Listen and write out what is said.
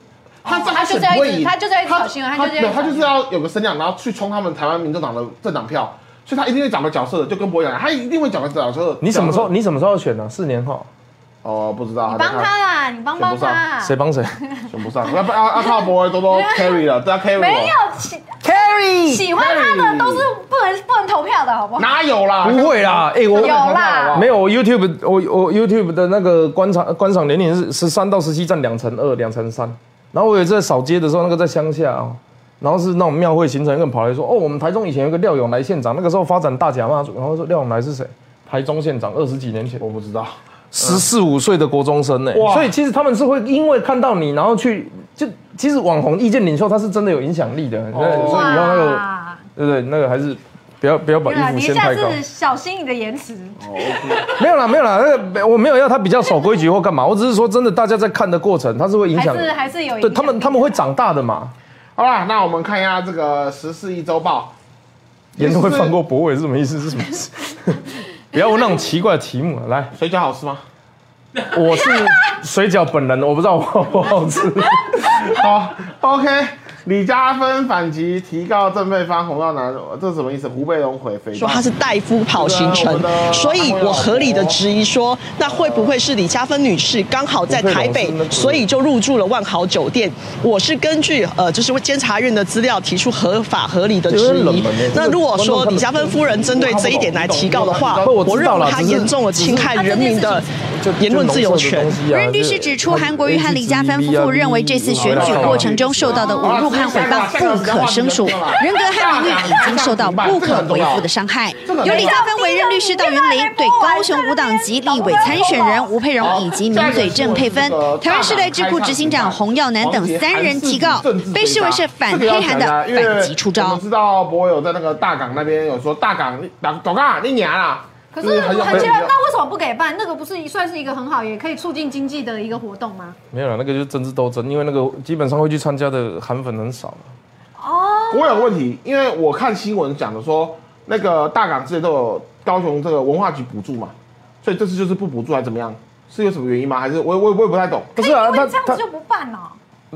他在哦他就是选要不一会直赢，他就是要一直挑衅啊他就是要一直没有他就是挑要有个声量，然后去冲他们台湾民众党的政党票，所以他一定会找个角色的，就跟博洋一样，他一定会找个角色。你什么时候？角色？你什么时候选呢、啊？四年后，哦，不知道，你还在帮看他啦，你帮帮他啦。谁帮谁选不上，那不阿阿靠博多 多 carry 了，都要 carry 我。没有喜 carry 喜欢他的都是不能不能投票的，好不好？哪啊有啦？不会啦，哎、我有啦没有，我 YouTube 我我 YouTube 的那个观赏观赏年龄是十三到十七，占两成二、两成三。然后我有一次在扫街的时候，那个在乡下哦，然后是那种庙会行程，有人跑来说，哦，我们台中以前有个廖永来县长，那个时候发展大甲嘛，然后说廖永来是谁？台中县长二十几年前，我不知道。十四五岁的国中生呢、哇所以其实他们是会因为看到你，然后去就其实网红意见领袖他是真的有影响力的，对，所以以后那个哇对不对？那个还是不要不要把对啊，衣服你掀下太高。次小心你的言辞。 没有啦，没有啦，那个我没有要他比较守规矩或干嘛，我只是说真的，大家在看的过程，他是会影还响，是还是有影对响他们他们会长大的嘛，好啦，那我们看一下这个十四亿周报。演都会放过博伟是什么意思？是什么意思？ 不要问那种奇怪的题目啊，来，水饺好吃吗？我是水饺本人，我不知道我好不好吃。好，OK。李嘉芬反击提告正被方洪道南，这是什么意思？胡贝龙毁肥皂说他是代夫跑行程对啊我的，所以我合理的质疑说，那会不会是李嘉芬女士刚好在台北不会吧我是那，个所以就入住了万豪酒店？我是根据呃，就是监察院的资料提出合法合理的有质点冷疑门欸。那如果这个观众说看李得嘉芬夫人针对这一点来提告的话，不我知道我认啦为她只是严重的侵害人民的 就言论自由权。啊主任律师指出，韩国瑜和李嘉芬夫妇认为这次选举过程中受到的侮辱和诽谤不可胜数，人格和名誉已经受到不可恢复的伤害。由李嘉芬委任律师到云林对高雄无党籍立委参选人吴佩荣以及名嘴郑佩芬、台湾世代智库执行长洪耀南等三人提告，被视为是反黑韩的反击出我招们。知道博友在那个大港那边有说，大港港港港你娘啦。可是就很奇有怪，那为什么不给办？那个不是算是一个很好，也可以促进经济的一个活动吗？没有啦，那个就是政治斗争，因为那个基本上会去参加的韩粉很少。我有个问题，因为我看新闻讲的说，那个大港之前都有高雄这个文化局补助嘛，所以这次就是不补助还是怎么样？是有什么原因吗？还是我我我也不太懂。不是哎啊，因他为这样他子就不办哦了。